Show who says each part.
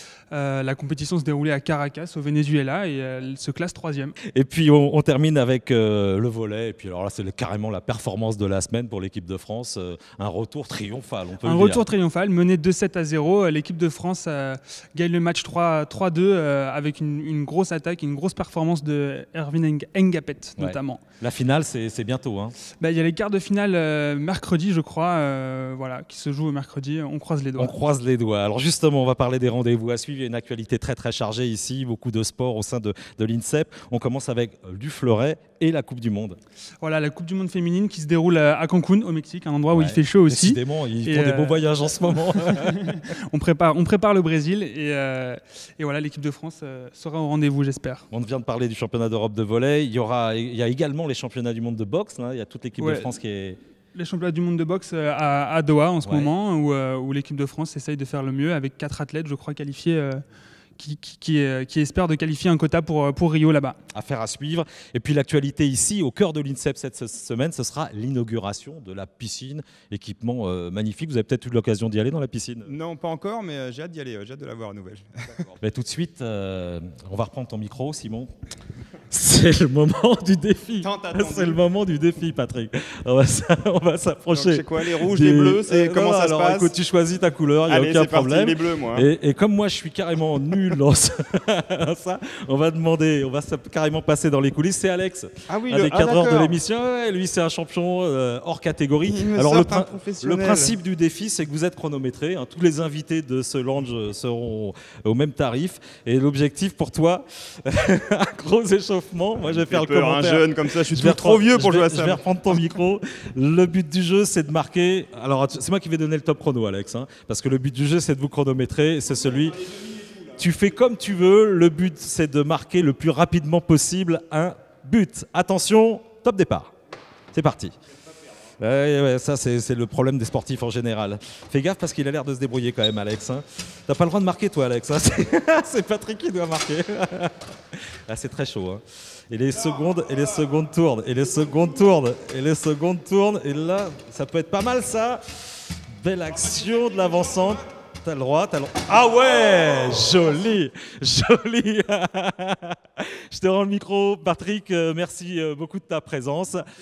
Speaker 1: Euh, la compétition se déroulait à Caracas, au Venezuela, et elle se classe troisième.
Speaker 2: Et puis on, termine avec euh, le volet. Et puis alors là, c'est carrément la performance de la semaine pour l'équipe de France. Euh, un retour triomphal, on peut
Speaker 1: Un retour triomphal, mené 2-7 à 0. L'équipe de France gagne le match 3-2 avec une, grosse attaque, une grosse performance de Erwin Engapet notamment.
Speaker 2: La finale, c'est bientôt. Hein.
Speaker 1: Bah, il y a les quarts de finale mercredi, je crois, voilà, qui se jouent mercredi. On croise les doigts.
Speaker 2: On croise les doigts. Alors justement, on va parler des rendez-vous à suivre il y a une actualité très très chargée ici, beaucoup de sport au sein de, de l'INSEP. On commence avec du fleuret et la Coupe du Monde.
Speaker 1: Voilà, la Coupe du Monde féminine qui se déroule à Cancun, au Mexique, un endroit où il fait chaud aussi.
Speaker 2: Décidément, ils font des beaux voyages en ce moment.
Speaker 1: on, prépare, on prépare le Brésil et, et voilà, l'équipe de France sera au rendez-vous, j'espère.
Speaker 2: On vient de parler du championnat d'Europe de volley. Il y, aura, il y a également les championnats du monde de boxe. Hein. Il y a toute l'équipe de France qui est
Speaker 1: les championnats du monde de boxe euh, à, Doha en ce moment, où, euh, où l'équipe de France essaye de faire le mieux avec quatre athlètes, je crois, qualifiés euh, qui, qui, qui, espère de qualifier un quota pour, pour Rio là-bas.
Speaker 2: Affaire à suivre. Et puis l'actualité ici, au cœur de l'INSEP cette semaine, ce sera l'inauguration de la piscine. Équipement euh, magnifique. Vous avez peut-être eu l'occasion d'y aller dans la piscine
Speaker 3: Non, pas encore, mais j'ai hâte d'y aller. J'ai hâte de la voir à nouvelle.
Speaker 2: mais tout de suite, euh, on va reprendre ton micro, Simon. C'est le moment du défi. C'est le moment du défi, Patrick. On va s'approcher.
Speaker 3: C'est quoi les rouges, les bleus C'est comment ça
Speaker 2: alors,
Speaker 3: se passe
Speaker 2: écoute, tu choisis ta couleur, il n'y a aucun problème.
Speaker 3: les bleus, moi.
Speaker 2: Et, et, comme moi, je suis carrément nul ça, on va demander, on va carrément passer dans les coulisses. C'est Alex,
Speaker 3: ah oui,
Speaker 2: un
Speaker 3: le...
Speaker 2: des
Speaker 3: ah,
Speaker 2: cadreurs de l'émission. lui, c'est un champion euh, hors catégorie.
Speaker 3: Alors
Speaker 2: le,
Speaker 3: le,
Speaker 2: principe du défi, c'est que vous êtes chronométré. Hein. Tous les invités de ce lounge seront au même tarif. Et l'objectif pour toi, un gros Moi, je vais faire le commentaire.
Speaker 3: Un jeune comme ça, je suis trop vieux pour
Speaker 2: jouer
Speaker 3: à ça.
Speaker 2: Je vais reprendre ton micro. le but du jeu, c'est de marquer. Alors, c'est moi qui vais donner le top chrono, Alex, hein, parce que le but du jeu, c'est de vous chronométrer. C'est celui tu fais comme tu veux. Le but, c'est de marquer le plus rapidement possible un but. Attention, top départ. C'est parti. Ouais, ça, c'est le problème des sportifs en général. Fais gaffe parce qu'il a l'air de se débrouiller quand même, Alex. Hein. T'as pas le droit de marquer, toi, Alex. Hein. c'est Patrick qui doit marquer. ah, c'est très chaud. Hein. Et les secondes, et les secondes tournent, et les secondes tournent, et les secondes tournent. Et là, ça peut être pas mal, ça. Belle action de l'avancante. T'as le droit. Ah ouais Joli Joli Je te rends le micro. Patrick, euh, merci euh, beaucoup de ta présence.